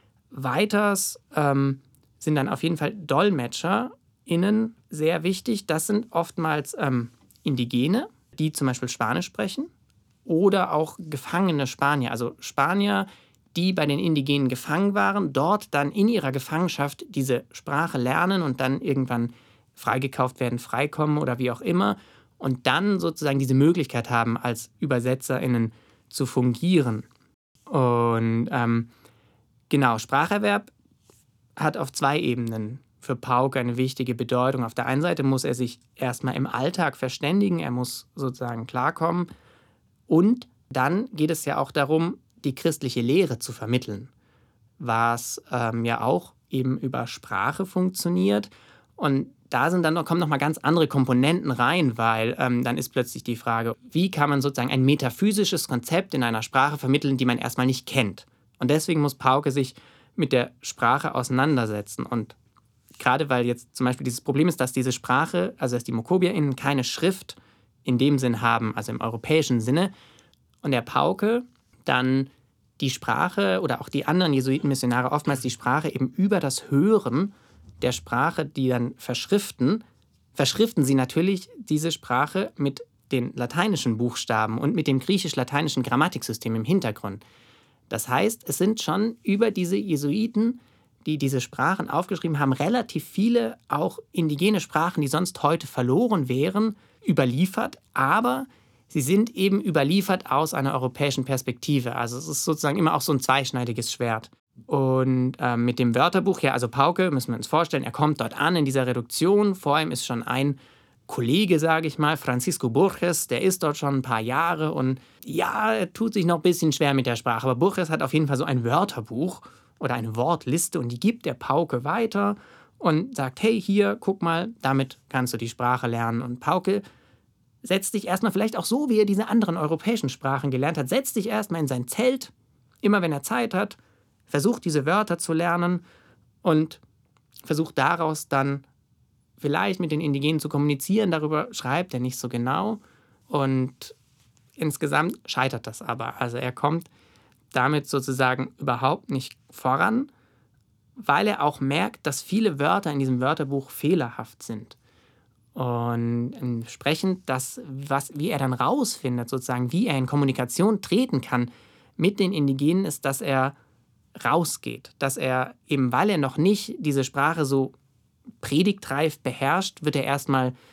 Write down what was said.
Weiters ähm, sind dann auf jeden Fall DolmetscherInnen sehr wichtig. Das sind oftmals ähm, Indigene, die zum Beispiel Spanisch sprechen oder auch gefangene Spanier, also Spanier, die bei den Indigenen gefangen waren, dort dann in ihrer Gefangenschaft diese Sprache lernen und dann irgendwann freigekauft werden, freikommen oder wie auch immer und dann sozusagen diese Möglichkeit haben, als ÜbersetzerInnen zu fungieren. Und ähm, genau, Spracherwerb hat auf zwei Ebenen für Pauke eine wichtige Bedeutung. Auf der einen Seite muss er sich erstmal im Alltag verständigen, er muss sozusagen klarkommen. Und dann geht es ja auch darum, die christliche Lehre zu vermitteln, was ähm, ja auch eben über Sprache funktioniert. Und da sind dann noch, kommen nochmal ganz andere Komponenten rein, weil ähm, dann ist plötzlich die Frage, wie kann man sozusagen ein metaphysisches Konzept in einer Sprache vermitteln, die man erstmal nicht kennt. Und deswegen muss Pauke sich mit der Sprache auseinandersetzen. Und gerade weil jetzt zum Beispiel dieses Problem ist, dass diese Sprache, also dass die MokobierInnen keine Schrift in dem Sinn haben, also im europäischen Sinne, und der Pauke dann die Sprache oder auch die anderen Jesuitenmissionare oftmals die Sprache eben über das Hören der Sprache, die dann verschriften, verschriften sie natürlich diese Sprache mit den lateinischen Buchstaben und mit dem griechisch-lateinischen Grammatiksystem im Hintergrund. Das heißt, es sind schon über diese Jesuiten, die diese Sprachen aufgeschrieben haben, relativ viele auch indigene Sprachen, die sonst heute verloren wären, überliefert, aber sie sind eben überliefert aus einer europäischen Perspektive. Also es ist sozusagen immer auch so ein zweischneidiges Schwert. Und äh, mit dem Wörterbuch, ja, also Pauke, müssen wir uns vorstellen, er kommt dort an in dieser Reduktion. Vor ihm ist schon ein Kollege, sage ich mal, Francisco Burges, der ist dort schon ein paar Jahre und ja, er tut sich noch ein bisschen schwer mit der Sprache. Aber Burges hat auf jeden Fall so ein Wörterbuch oder eine Wortliste und die gibt der Pauke weiter und sagt, hey, hier, guck mal, damit kannst du die Sprache lernen. Und Pauke setzt dich erstmal vielleicht auch so, wie er diese anderen europäischen Sprachen gelernt hat, setzt dich erstmal in sein Zelt, immer wenn er Zeit hat, versucht diese Wörter zu lernen und versucht daraus dann vielleicht mit den Indigenen zu kommunizieren. Darüber schreibt er nicht so genau. Und insgesamt scheitert das aber. Also er kommt damit sozusagen überhaupt nicht voran, weil er auch merkt, dass viele Wörter in diesem Wörterbuch fehlerhaft sind. Und entsprechend, das, was, wie er dann rausfindet, sozusagen, wie er in Kommunikation treten kann mit den Indigenen, ist, dass er rausgeht. Dass er eben, weil er noch nicht diese Sprache so predigtreif beherrscht, wird er erstmal